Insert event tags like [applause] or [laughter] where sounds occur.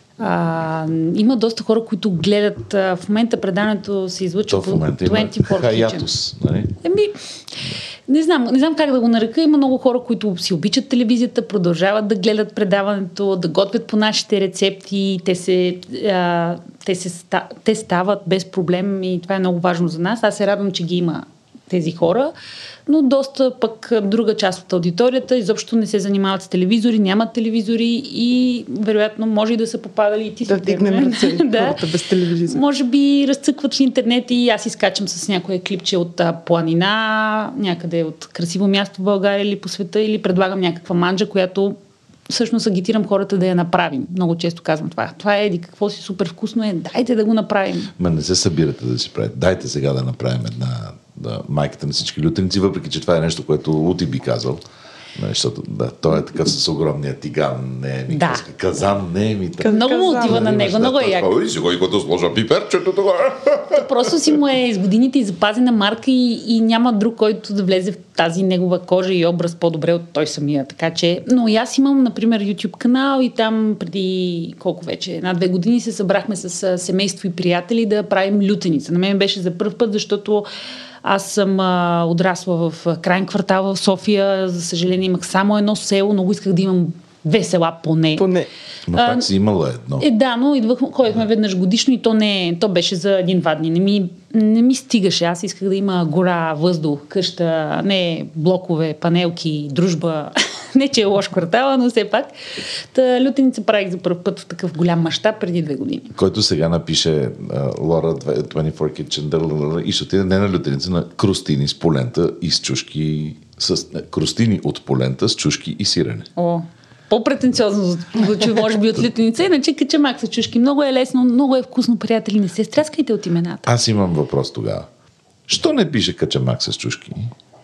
А, има доста хора, които гледат. А, в момента преданието се излъчва по [laughs] 24 Хаятус, нали? Еми, не знам, не знам как да го нарека. Има много хора, които си обичат телевизията, продължават да гледат предаването, да готвят по нашите рецепти. Те се, а, те, се, те стават без проблем и това е много важно за нас. Аз се радвам, че ги има тези хора но доста пък друга част от аудиторията изобщо не се занимават с телевизори, нямат телевизори и вероятно може и да са попадали и ти да вдигнем ръце [laughs] да. без телевизия. Може би разцъкват в интернет и аз изкачам с някое клипче от а, планина, някъде от красиво място в България или по света или предлагам някаква манджа, която всъщност агитирам хората да я направим. Много често казвам това. Това е еди какво си супер вкусно е, дайте да го направим. Ма не се събирате да си правите. Дайте сега да направим една да, майката на всички лютеници, въпреки че това е нещо, което Лути би казал. Не, защото да, той е такъв с огромния тиган, не е ми да. казан, не е ми така. Много му отива на него, много е яко. И сега и като сложа пиперчето това. Просто си му е с годините и запазена марка и, и няма друг, който да влезе в тази негова кожа и образ по-добре от той самия. Така че, но и аз имам, например, YouTube канал и там преди колко вече, една-две години се събрахме с семейство и приятели да правим лютеница. На мен беше за първ път, защото аз съм а, отрасла в крайен квартал в София. За съжаление имах само едно село. Много исках да имам две села поне. Поне. Но пак си имала едно. Е, да, но идвах, ходихме веднъж годишно и то не то беше за един-два дни. Не ми, не ми стигаше. Аз исках да има гора, въздух, къща, не блокове, панелки, дружба. [laughs] не, че е лош квартала, но все пак. Та лютеница правих за първ път в такъв голям мащаб преди две години. Който сега напише Лора uh, 24 Kitchen и ще отиде не на лютеница, на крустини с полента и с чушки с крустини от полента с чушки и сирене. О, по-претенциозно звучи, може би, от лютеница, иначе качамак с чушки. Много е лесно, много е вкусно, приятели. Не се стряскайте от имената. Аз имам въпрос тогава. Що не пише качамак с чушки?